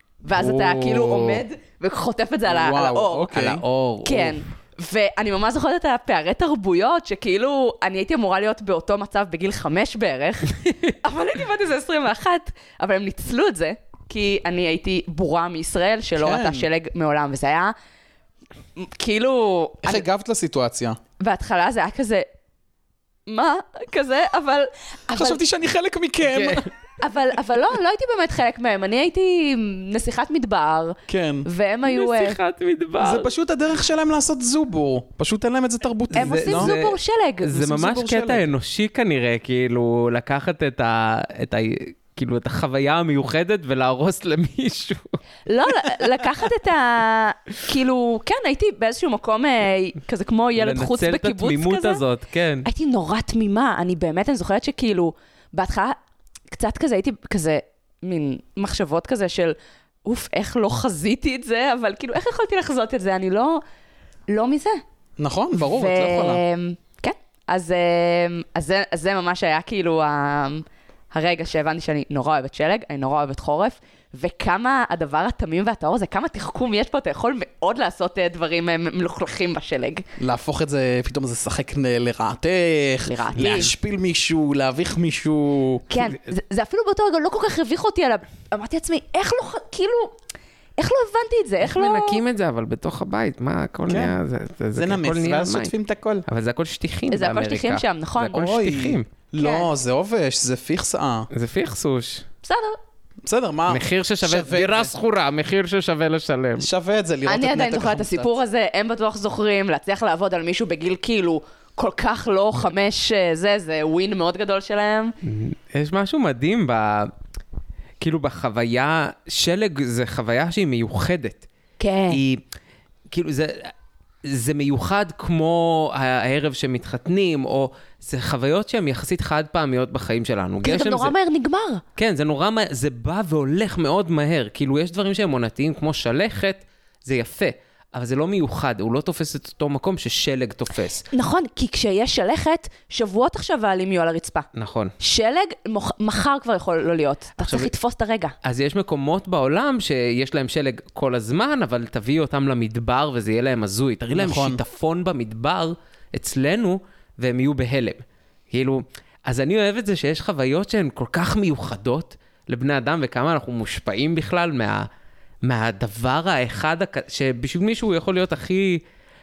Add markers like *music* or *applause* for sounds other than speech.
ואז אתה או. כאילו עומד וחוטף את זה על ה- על וואו, האור. אוקיי. על האור. כן. ואני ממש זוכרת את הפערי תרבויות, שכאילו, אני הייתי אמורה להיות באותו מצב בגיל חמש *laughs* בערך, אבל הייתי בת איזה 21, אבל הם ניצלו את זה, כי אני הייתי בורה מישראל שלא כן. ראתה שלג מעולם, וזה היה כאילו... איך אני- הגבת לסיטואציה? בהתחלה זה היה כזה, מה? כזה, אבל... אבל- חשבתי שאני חלק מכם. כן. *laughs* אבל אבל לא, לא הייתי באמת חלק מהם, אני הייתי נסיכת מדבר, כן. והם היו... אה, נסיכת מדבר. זה פשוט הדרך שלהם לעשות זובור. פשוט אין להם את זה תרבותית. הם זה- עושים לא? זובור. זובור שלג. זה עושים ממש סיפור שלג. קטע אנושי כנראה, כאילו, לקחת את ה... את ה... כאילו, את החוויה המיוחדת ולהרוס למישהו. לא, ל- לקחת את ה... כאילו, כן, הייתי באיזשהו מקום אה, כזה כמו ילד חוץ בקיבוץ לנצל כזה. את התמימות הזאת, כן. הייתי נורא תמימה, אני באמת, אני זוכרת שכאילו, בהתחלה קצת כזה הייתי כזה, מין מחשבות כזה של, אוף, איך לא חזיתי את זה, אבל כאילו, איך יכולתי לחזות את זה? אני לא, לא מזה. נכון, ברור, את לא יכולה. כן, אז, אה, אז, זה, אז זה ממש היה כאילו ה... הרגע שהבנתי שאני נורא אוהבת שלג, אני נורא אוהבת חורף, וכמה הדבר התמים והטהור הזה, כמה תחכום יש פה, אתה יכול מאוד לעשות אה, דברים אה, מלוכלכים בשלג. להפוך את זה, פתאום זה לשחק ל- לרעתך, לרעתי. להשפיל מישהו, להביך מישהו. כן, זה, זה אפילו באותו רגע לא כל כך הרוויח אותי עליו. אמרתי לעצמי, איך לא, ח- כאילו, איך לא הבנתי את זה? איך לא... מנקים את זה, אבל בתוך הבית, מה, הכל נהיה... זה- זה הכל נמס, נהיה ואז מים. שוטפים את הכל. אבל זה הכל שטיחים זה באמריקה. הכל שטיחים שם, נכון. זה הכל אוי. שטיחים. לא, זה עובש, זה פיכסאה. זה פיכסוש. בסדר. בסדר, מה? מחיר ששווה, אה, שווה דירה את זה. שכורה, מחיר ששווה לשלם. שווה את זה לראות את אני נתק עדיין זוכרת את החומצה. הסיפור הזה, הם בטוח זוכרים, להצליח לעבוד על מישהו בגיל כאילו כל כך לא חמש אה, זה, זה ווין מאוד גדול שלהם. יש משהו מדהים ב... כאילו בחוויה, שלג זה חוויה שהיא מיוחדת. כן. היא, כאילו זה, זה מיוחד כמו הערב שמתחתנים, או זה חוויות שהן יחסית חד פעמיות בחיים שלנו. כי זה גם נורא כן, זה, מהר נגמר. כן, זה נורא מהר, זה בא והולך מאוד מהר. כאילו, יש דברים שהם עונתיים, כמו שלכת, זה יפה, אבל זה לא מיוחד, הוא לא תופס את אותו מקום ששלג תופס. נכון, כי כשיש שלכת, שבועות עכשיו העלים יהיו על הרצפה. נכון. שלג, מוח- מחר כבר יכול לא להיות. אתה עכשיו- צריך לתפוס את הרגע. אז יש מקומות בעולם שיש להם שלג כל הזמן, אבל תביאי אותם למדבר וזה יהיה להם הזוי. תראי להם נכון. שיטפון במדבר אצלנו, והם יהיו בהלם. כאילו, אז אני אוהב את זה שיש חוויות שהן כל כך מיוחדות לבני אדם, וכמה אנחנו מושפעים בכלל מה, מהדבר האחד, הכ- שבשביל מישהו הוא יכול להיות הכי...